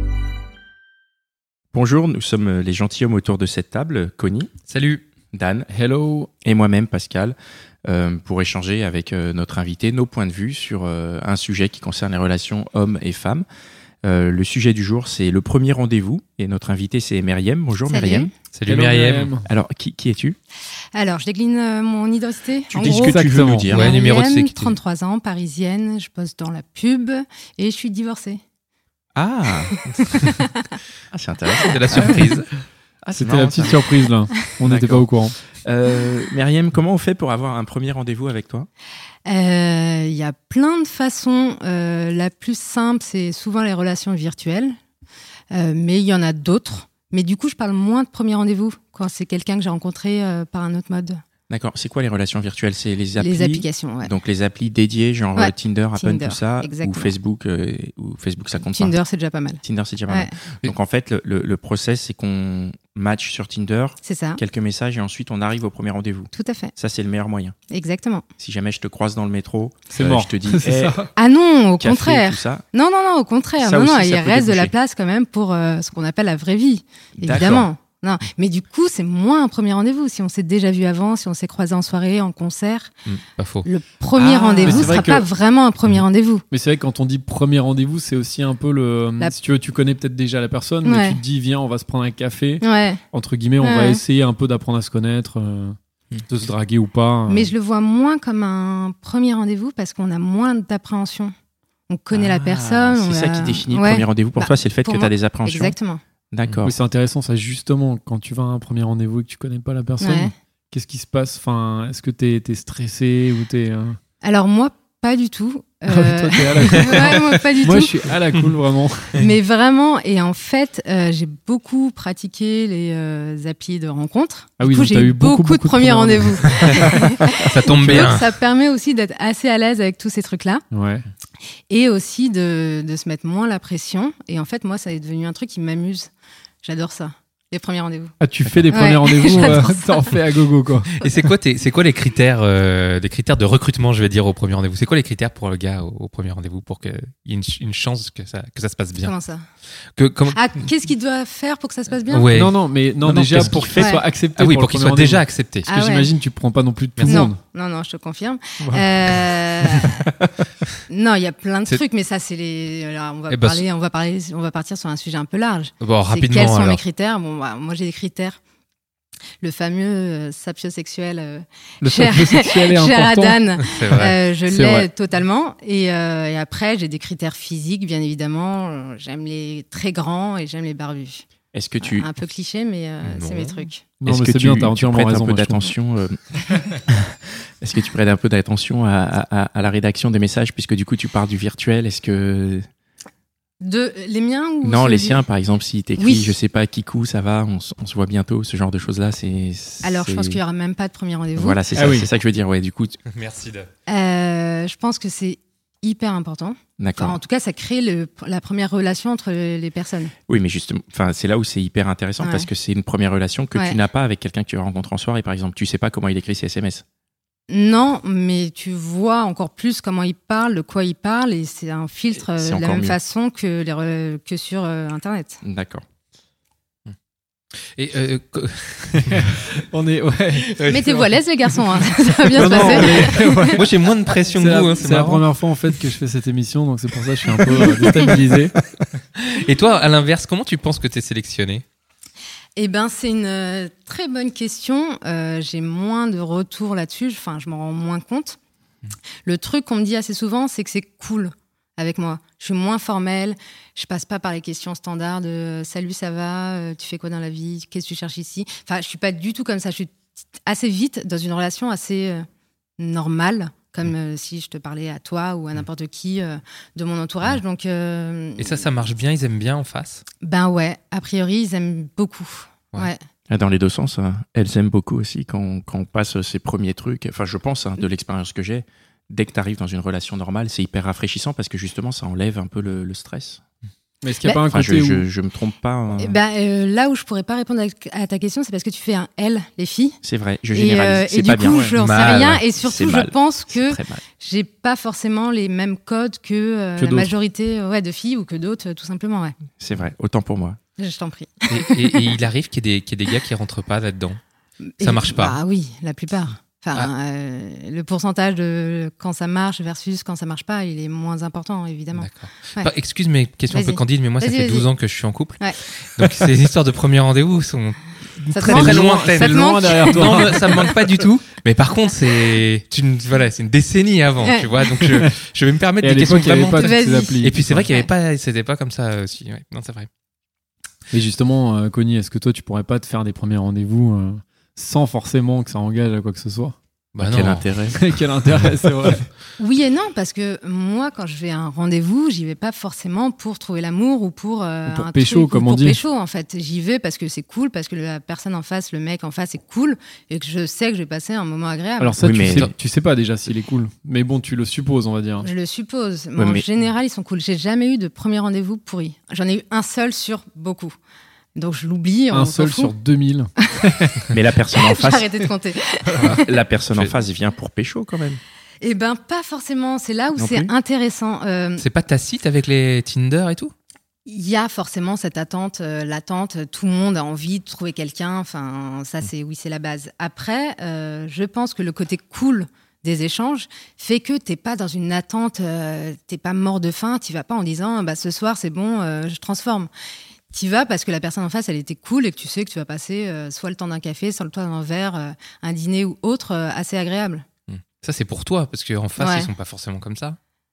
Bonjour, nous sommes euh, les gentilshommes autour de cette table. Connie, Salut. Dan Hello. et moi-même, Pascal, euh, pour échanger avec euh, notre invité nos points de vue sur euh, un sujet qui concerne les relations hommes et femmes. Euh, le sujet du jour, c'est le premier rendez-vous. Et notre invité, c'est Myriam. Bonjour, Salut. Myriam. Salut Myriam. Alors, qui, qui es-tu Alors, je décline euh, mon identité. Tu en dis ce gros, que tu veux nous dire. Ouais, Marianne, numéro de sécurité. 33 ans, parisienne, je bosse dans la pub et je suis divorcée. Ah Ah, c'est intéressant. De la surprise. Ah, c'est C'était marrant, la ça. petite surprise là. On n'était pas D'accord. au courant. Euh, Myriam, comment on fait pour avoir un premier rendez-vous avec toi Euh, Il y a plein de façons. Euh, la plus simple, c'est souvent les relations virtuelles, Euh, mais il y en a d'autres. Mais du coup, je parle moins de premier rendez-vous quand c'est quelqu'un que j'ai rencontré euh, par un autre mode. D'accord. C'est quoi les relations virtuelles C'est les applis Les applications, ouais. Donc les applis dédiées, genre Ouais, euh, Tinder, Apple, Tinder, tout ça, ou exactement. Facebook, euh, ou Facebook, ça compte Tinder, c'est déjà pas mal. pas. Tinder, c'est déjà pas mal. Ouais. Donc en fait, le, le, le process, c'est qu'on match sur Tinder C'est ça, quelques messages et ensuite on arrive au premier rendez-vous. tout à fait, Ça, c'est le meilleur moyen. exactement. Si jamais je te croise dans le métro, C'est euh, mort. je te dis, C'est hey, ça. Ah non, au café, contraire. tout ça. Non, non, non, au contraire. Ça non, aussi, non, ça il peut reste de la déboucher. place quand même pour euh, ce qu'on appelle la vraie vie, D'accord. évidemment. Non, mais du coup, c'est moins un premier rendez-vous. Si on s'est déjà vu avant, si on s'est croisé en soirée, en concert, Pas faux. le premier Ah, mais rendez-vous c'est sera vrai que- pas vraiment un premier Mhm. rendez-vous. Mais c'est vrai que quand on dit premier rendez-vous, c'est aussi un peu le. La- Si tu veux, tu connais peut-être déjà la personne, mais Ouais. tu te dis, viens, on va se prendre un café. Ouais. Entre guillemets, on Ouais. va essayer un peu d'apprendre à se connaître, euh, de se draguer ou pas. Mais Euh, je le vois moins comme un premier rendez-vous parce qu'on a moins d'appréhension. On connaît Ah, la personne. on C'est ça a- qui définit Ouais, le premier rendez-vous pour Bah, toi, c'est le fait pour que tu as moi, des appréhensions. Exactement. D'accord. oui, c'est intéressant ça justement quand tu vas à un premier rendez-vous et que tu connais pas la personne. Ouais. Qu'est-ce qui se passe Enfin, est-ce que t'es es stressé ou t'es euh, Alors moi, pas du tout. Ah, Euh, Toi, t'es à la cool. ouais, moi, pas du Moi, tout. je suis à la cool vraiment. Mais vraiment, et en fait, euh, j'ai beaucoup pratiqué les euh, applis de rencontres. Ah du oui, coup, donc j'ai t'as eu eu beaucoup, beaucoup, beaucoup de premiers rendez-vous. Ça tombe bien. Donc, ça permet aussi d'être assez à l'aise avec tous ces trucs-là Ouais. et aussi de, de se mettre moins la pression. Et en fait, moi, ça est devenu un truc qui m'amuse. J'adore ça, les premiers rendez-vous. Ah, tu fais des Ouais. premiers rendez-vous, J'adore euh, t'en fais à gogo quoi. Et c'est quoi, tes- c'est quoi les critères, euh, les critères de recrutement, je vais dire, au premier rendez-vous C'est quoi les critères pour le gars au, au premier rendez-vous pour qu'il y ait une, ch- une chance que ça, que ça se passe bien Comment ça que, comment- Ah, qu'est-ce qu'il doit faire pour que ça se passe bien Ouais. Non, non, mais non, Non, non, déjà qu'est-ce pour qu'il qu'il fait soit accepté. Ah oui, le pour qu'il premier soit déjà rendez-vous. accepté. Ah Parce que ouais. j'imagine, tu prends pas non plus tout le monde. Non, non, non, je te confirme. Euh, non, il y a plein de C'est- trucs, mais ça, c'est les. alors, on va Eh ben, parler, on va parler, on va partir sur un sujet un peu large. Bon, C'est Quels Oh, rapidement sont mes alors. critères Bon, bah, moi j'ai des critères. Le fameux euh, sapiosexuel euh, Le Cher- fait sexuel est cher important. Adan, C'est vrai. euh, je c'est l'ai vrai. totalement. Et, euh, et après, j'ai des critères physiques, bien évidemment. J'aime les très grands et j'aime les barbus. Est-ce que tu, Un peu cliché, mais euh, c'est Non. mes trucs. Non, Est-ce mais que c'est tu, bien, t'as tu entièrement prêtes raison. un peu moi, je trouve. d'attention euh, Est-ce que tu prêtes un peu d'attention à, à- à la rédaction des messages puisque du coup tu parles du virtuel Est-ce que De, les miens ou non ceux les du- siens par exemple si t'écris Oui. je sais pas Kikou ça va on, s- on se voit bientôt ce genre de choses là c'est Alors, je c'est- pense qu'il n'y aura même pas de premier rendez-vous. voilà c'est Ah ça oui. c'est ça que je veux dire ouais du coup tu- Merci. De... Euh, je pense que c'est hyper important. Enfin, d'accord en tout cas, ça crée le- la première relation entre les personnes. oui mais justement enfin c'est là où c'est hyper intéressant Ouais. parce que c'est une première relation que Ouais. tu n'as pas avec quelqu'un que tu rencontres en soirée par exemple tu sais pas comment il écrit ses SMS Non, mais tu vois encore plus comment il parle, de quoi il parle, et c'est un filtre euh, C'est de la encore même mieux. façon que, les re- que sur euh, Internet. d'accord Et, euh, co- On est, ouais. Mettez-vous à l'aise, les garçons, hein. ça va bien Non, se non, passer. on est- ouais. Moi j'ai moins de pression C'est que la, vous, hein, c'est c'est la marrant. première fois en fait que je fais cette émission, donc c'est pour ça que je suis un peu euh, déstabilisé. Et toi, à l'inverse, comment tu penses que t'es sélectionné Eh ben, c'est une euh, très bonne question. Euh, J'ai moins de retours là-dessus. Enfin, je m'en rends moins compte. Mmh. Le truc qu'on me dit assez souvent, c'est que c'est cool avec moi. Je suis moins formelle. Je passe pas par les questions standards de euh, salut, ça va, Euh, tu fais quoi dans la vie, qu'est-ce que tu cherches ici. Enfin, je suis pas du tout comme ça. Je suis assez vite dans une relation assez euh, normale comme Mmh. euh, si je te parlais à toi ou à n'importe qui euh, de mon entourage. Donc, euh, Mmh. Et ça, ça marche bien, ils aiment bien en face. ben ouais, a priori, ils aiment beaucoup. Ouais. Ouais. Ah, Dans les deux sens, hein. elles aiment beaucoup aussi quand, quand on passe ces premiers trucs. Enfin, je pense, hein, de l'expérience que j'ai, dès que tu arrives dans une relation normale, c'est hyper rafraîchissant parce que justement, ça enlève un peu le, le stress. Mais est-ce qu'il n'y a Mais- pas un Enfin, je, côté où... je, je me trompe pas. hein. Eh Ben, euh, là où je pourrais pas répondre à- à ta question, c'est parce que tu fais un L, les filles. C'est vrai, je Et, généralise. euh, c'est et pas du coup, bien. je n'en sais Mal. rien. Et C'est surtout, je mal. pense C'est que très mal. j'ai pas forcément les mêmes codes que, euh, la Que d'autres. majorité euh, ouais, de filles ou que d'autres, euh, tout simplement. Ouais. C'est vrai, autant pour moi. Je t'en prie. Et, et- et il arrive qu'il y, ait des- qu'il y ait des gars qui rentrent pas là-dedans. Ça Et- marche pas. Ah oui, la plupart. Enfin, Ah. euh, le pourcentage de quand ça marche versus quand ça marche pas, il est moins important, évidemment. D'accord. Ouais. Pas- Excuse mes questions un peu Vas-y. candides, mais moi, ça Vas-y, fait vas-y. 12 ans que je suis en couple. Ouais. Donc, ces histoires de premier rendez-vous sont Ça te très, manque très Ça lointaines. te manque derrière Non, mais ça me manque pas du tout. Mais par contre, c'est une, voilà, c'est une décennie avant, Ouais. tu vois. Donc, je, je vais me permettre Et à des questions l'époque, il n'y vraiment. avait pas toutes très- ces Vas-y. applis. Et puis, c'est vrai qu'il n'y avait Ouais. pas, c'était pas comme ça aussi. ouais. Non, c'est vrai. Et justement, euh, Connie, est-ce que toi, tu pourrais pas te faire des premiers rendez-vous euh, sans forcément que ça engage à quoi que ce soit Bah, Quel non. intérêt Quel intérêt, c'est vrai. Oui et non, parce que moi, quand je vais à un rendez-vous, j'y vais pas forcément pour trouver l'amour ou pour, euh, Ou pour un pécho, truc, ou comme on pour dit. pécho, en fait. J'y vais parce que c'est cool, parce que la personne en face, le mec en face, est cool et que je sais que je vais passer un moment agréable. Alors ça, Oui, tu, mais- sais, tu sais pas déjà s'il est cool. Mais bon, tu le supposes, on va dire. Je le suppose. Mais Ouais, en mais- général, ils sont cool. J'ai jamais eu de premier rendez-vous pourri. J'en ai eu un seul sur beaucoup. Donc je l'oublie. on Un s'en seul fout. sur 2000. Mais la personne en J'ai face, arrêté de compter. la personne en Je- face vient pour pécho quand même. Eh ben, pas forcément. C'est là où Non c'est plus intéressant. Euh, C'est pas tacite avec les Tinder et tout Il y a forcément cette attente, euh, l'attente. Tout le monde a envie de trouver quelqu'un. Enfin, Mm. ça, c'est oui, c'est la base. Après, euh, je pense que le côté cool des échanges fait que t'es pas dans une attente, euh, t'es pas mort de faim. Tu vas pas en disant, bah ce soir c'est bon, euh, je transforme. T'y vas parce que la personne en face, elle était cool et que tu sais que tu vas passer euh, soit le temps d'un café, soit le temps d'un verre, euh, un dîner ou autre, euh, assez agréable. Ça, c'est pour toi, parce qu'en face, Ouais. ils sont pas forcément comme ça.